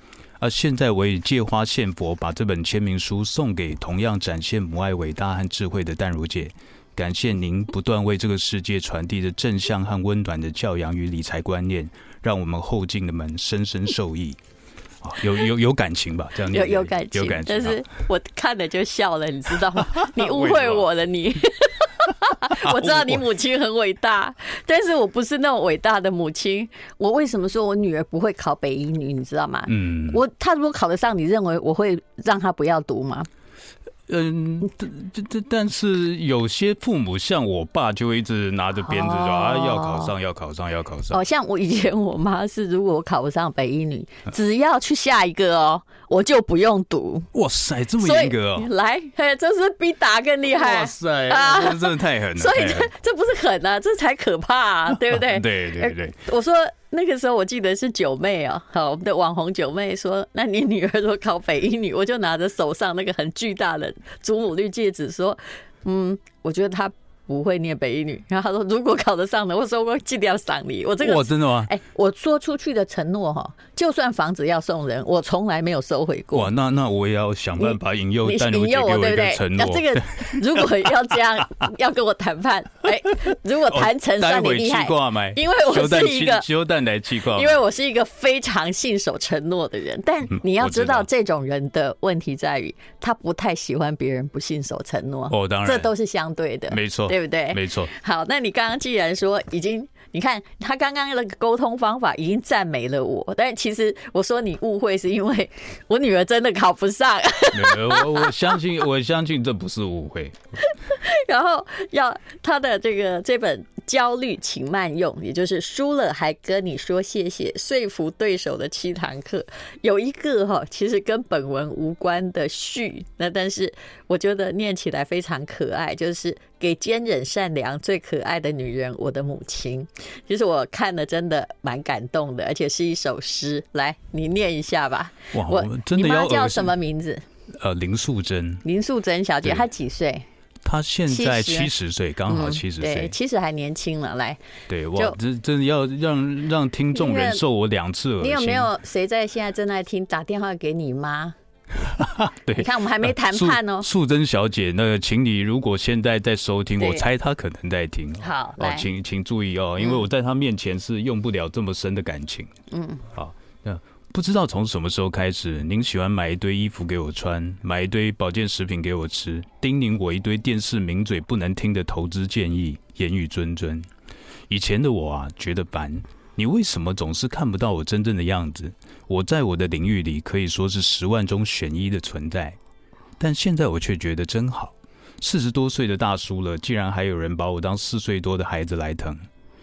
而现在我也借花献佛，把这本签名书送给同样展现母爱、伟大和智慧的淡如姐。感谢您不断为这个世界传递着正向和温暖的教养与理财观念，让我们后进的们深深受益。啊，有有有感情吧？这样有念有感情，有感情。但是我看了就笑了，你知道 吗？你误为会什么我了， 你。我知道你母亲很伟大，但是我不是那种伟大的母亲。我为什么说我女儿不会考北英女？你知道吗？嗯我她如果考得上，你认为我会让她不要读吗？嗯，但但但但是有些父母像我爸就会一直拿着鞭子说、哦啊，要考上，要考上，要考上。哦，像我以前我妈是，如果我考不上北英女，嗯只要去下一个哦，我就不用读。哇塞，这么所以严格哦！来，嘿，这是比打更厉害哇。塞，啊这真的太狠了。所以太狠这这不是狠啊，这才可怕、啊，对不对？ 对对对，我说那个时候我记得是九妹啊，好，我们的网红九妹说，那你女儿说考北一女，我就拿着手上那个很巨大的祖母绿戒指说，嗯，我觉得她不会念北一女。然后她说如果考得上的，我说我尽量赏你。我这个哇，真的吗？哎、我说出去的承诺哈，就算房子要送人，我从来没有收回过哇，。那那我也要想办法引诱你淡如引姐诱给我我对一不对个承？那诺。这个如果要这样，要跟我谈判，哎、如果谈成哦待算你会厉气害，挂麦，因为我修蛋是一气个修蛋来气挂麦，因为我是一个非常信守承诺的人，但嗯你要我知知道，道这种人的问题在于，他不太喜欢别人不信守承诺。哦，当然这都是相对的，没错对不对？没错，好，那你刚刚既然说已经，你看他刚刚那个沟通方法已经赞美了我，但其实我说你误会是因为我女儿真的考不上，没有我我相信我相信这不是误会，然后要他的这个这本《焦虑请慢用》，也就是输了还跟你说谢谢，说服对手的七堂课，有一个哈、其实跟本文无关的序，那但是我觉得念起来非常可爱，就是给坚忍善良最可爱的女人，我的母亲。其实我看了真的蛮感动的，而且是一首诗，来你念一下吧。哇，我我真你的妈要叫恶什心。么名字？呃，林素贞，林素贞小姐，对她几岁？她现70在七十岁，刚好嗯七十对，岁，其实还年轻了。来，对，哇就，这真的要让让听众那个忍受我两次恶你心。有没有谁在现在正在听打电话给你妈？ 对啊你看我们还没谈判哦。素素贞小姐，那个请你如果现在在收听，对我猜她可能在听。好，哦来，，请请注意哦，因为我在她面前是用不了这么深的感情。嗯，好，那不知道从什么时候开始，您喜欢买一堆衣服给我穿，买一堆保健食品给我吃，叮咛我一堆电视名嘴不能听的投资建议，言语谆谆。以前的我啊，觉得烦，你为什么总是看不到我真正的样子？我在我的领域里可以说是十万中选一的存在，但现在我却觉得真好。四十多岁的大叔了，竟然还有人把我当四岁多的孩子来疼。